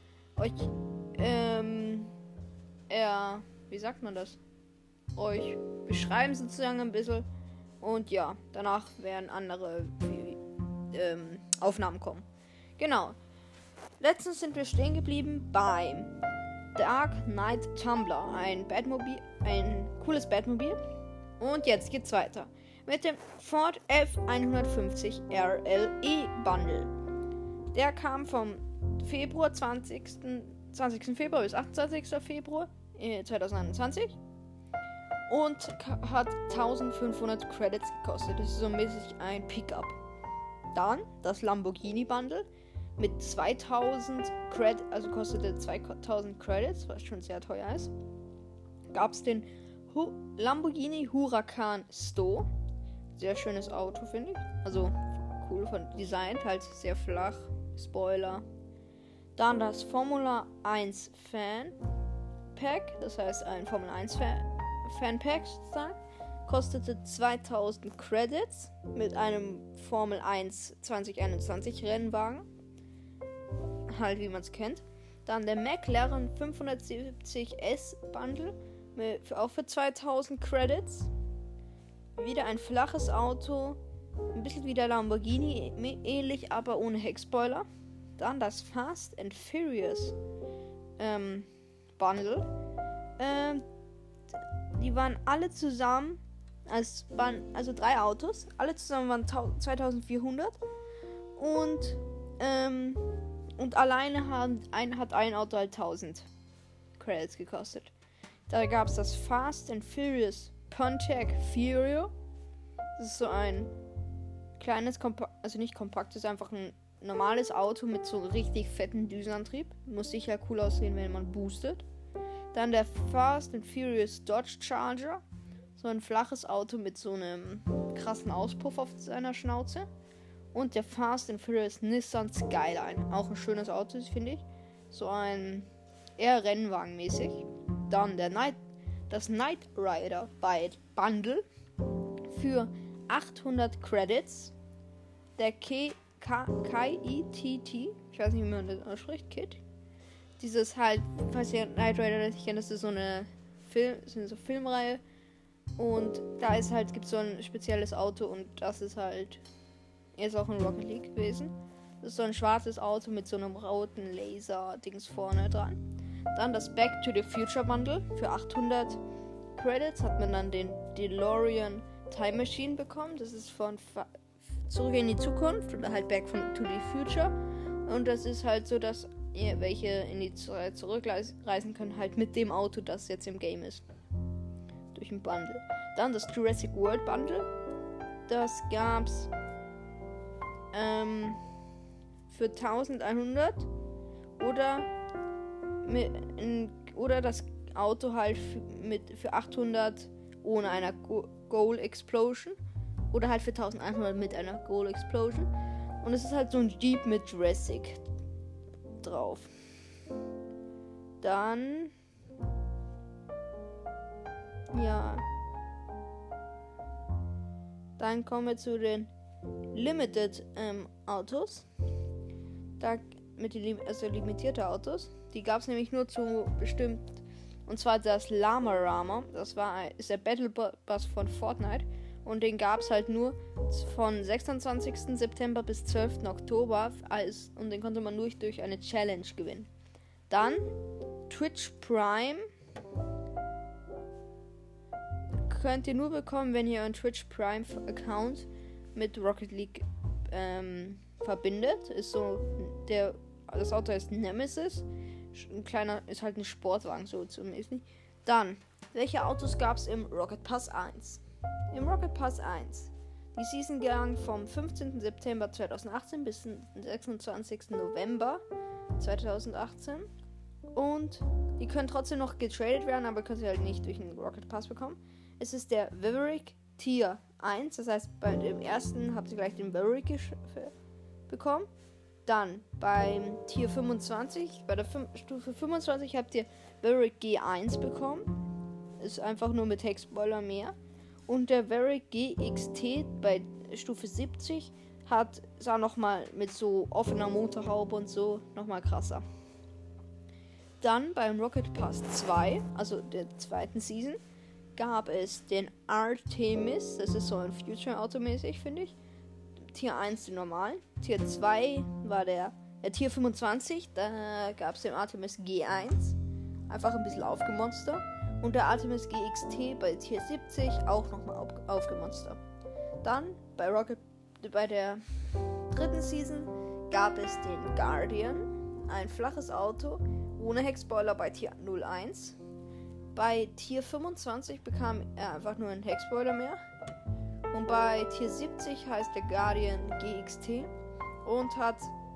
euch ähm eher, wie sagt man das? Euch beschreiben sozusagen ein bisschen. Und ja, danach werden andere ähm, Aufnahmen kommen. Genau. Letztens sind wir stehen geblieben beim Dark Knight Tumbler, ein Batmobil, ein cooles Batmobil. Und jetzt geht's weiter mit dem Ford F150 RLE Bundle. Der kam vom Februar 20. 20. Februar bis 28. Februar 2021 äh, und hat 1500 Credits gekostet. Das ist so mäßig ein Pickup. Dann das Lamborghini Bundle mit 2000 Credits, also kostete 2000 Credits, was schon sehr teuer ist. Gab es den Hu Lamborghini Huracan Sto. Sehr schönes Auto, finde ich. Also cool von Design, halt sehr flach. Spoiler. Dann das Formula 1 Fan Pack, das heißt ein Formel 1 Fan, Fan Pack sozusagen kostete 2000 Credits mit einem Formel 1 2021 Rennwagen. Halt, wie man es kennt. Dann der McLaren 570S Bundle, mit, auch für 2000 Credits. Wieder ein flaches Auto, ein bisschen wie der Lamborghini, ähnlich, aber ohne Heckspoiler. Dann das Fast and Furious ähm, Bundle. Ähm, die waren alle zusammen es waren also drei Autos. Alle zusammen waren 2400. Und, ähm, und alleine hat ein, hat ein Auto halt 1000 Credits gekostet. Da gab es das Fast and Furious Pontiac Furio. Das ist so ein kleines, Kompa also nicht kompakt, ist einfach ein normales Auto mit so richtig fetten Düsenantrieb. Muss sicher cool aussehen, wenn man boostet. Dann der Fast and Furious Dodge Charger so ein flaches Auto mit so einem krassen Auspuff auf seiner Schnauze. Und der Fast and Furious Nissan Skyline. Auch ein schönes Auto, finde ich. So ein eher Rennwagenmäßig. Dann der Night, das Knight Rider Bundle für 800 Credits. Der K K-I-T-T, ich weiß nicht, wie man das ausspricht, Kit. Dieses halt, falls ihr Knight Rider nicht kennt, das ist so eine Film, so eine Filmreihe und da ist halt, gibt so ein spezielles Auto und das ist halt, ist auch in Rocket League gewesen. Das ist so ein schwarzes Auto mit so einem roten Laser-Dings vorne dran. Dann das Back to the Future Bundle. Für 800 Credits hat man dann den DeLorean Time Machine bekommen. Das ist von Fa Zurück in die Zukunft oder halt Back to the Future. Und das ist halt so, dass ihr welche in die Zeit zurückreisen können, halt mit dem Auto, das jetzt im Game ist durch ein Bundle. Dann das Jurassic World Bundle. Das gab's ähm, für 1100 oder mit, oder das Auto halt mit für 800 ohne einer Goal Explosion oder halt für 1100 mit einer Goal Explosion und es ist halt so ein Jeep mit Jurassic drauf. Dann ja. Dann kommen wir zu den Limited ähm, Autos. Da mit die also limitierte Autos. Die gab es nämlich nur zu bestimmt. Und zwar das Lama Rama. Das war ist der Battle Bus von Fortnite. Und den gab es halt nur von 26. September bis 12. Oktober. Als, und den konnte man nur durch eine Challenge gewinnen. Dann Twitch Prime könnt ihr nur bekommen, wenn ihr euren Twitch Prime Account mit Rocket League ähm, verbindet. Ist so der das Auto heißt Nemesis. Ein kleiner ist halt ein Sportwagen so zumindest nicht. Dann welche Autos gab es im Rocket Pass 1? Im Rocket Pass 1 die Season gegangen vom 15. September 2018 bis zum 26. November 2018. Und die können trotzdem noch getradet werden, aber können sie halt nicht durch den Rocket Pass bekommen. Es ist der Viverick Tier 1. Das heißt, bei dem ersten habt ihr gleich den Viverick bekommen. Dann beim Tier 25, bei der Stufe 25 habt ihr Varric G1 bekommen. Ist einfach nur mit Hexboiler mehr. Und der Varric GXT bei Stufe 70 hat sah nochmal mit so offener Motorhaube und so nochmal krasser. Dann beim Rocket Pass 2, also der zweiten Season, gab es den Artemis. Das ist so ein Future Auto mäßig, finde ich. Tier 1 den normalen. Tier 2 war der, der Tier 25. Da gab es den Artemis G1. Einfach ein bisschen aufgemonster. Und der Artemis GXT bei Tier 70 auch nochmal auf, aufgemonster. Dann bei Rocket bei der dritten Season gab es den Guardian, ein flaches Auto ohne Heckspoiler bei Tier 01. Bei Tier 25 bekam er einfach nur einen Heckspoiler mehr. Und bei Tier 70 heißt der Guardian GXT und hat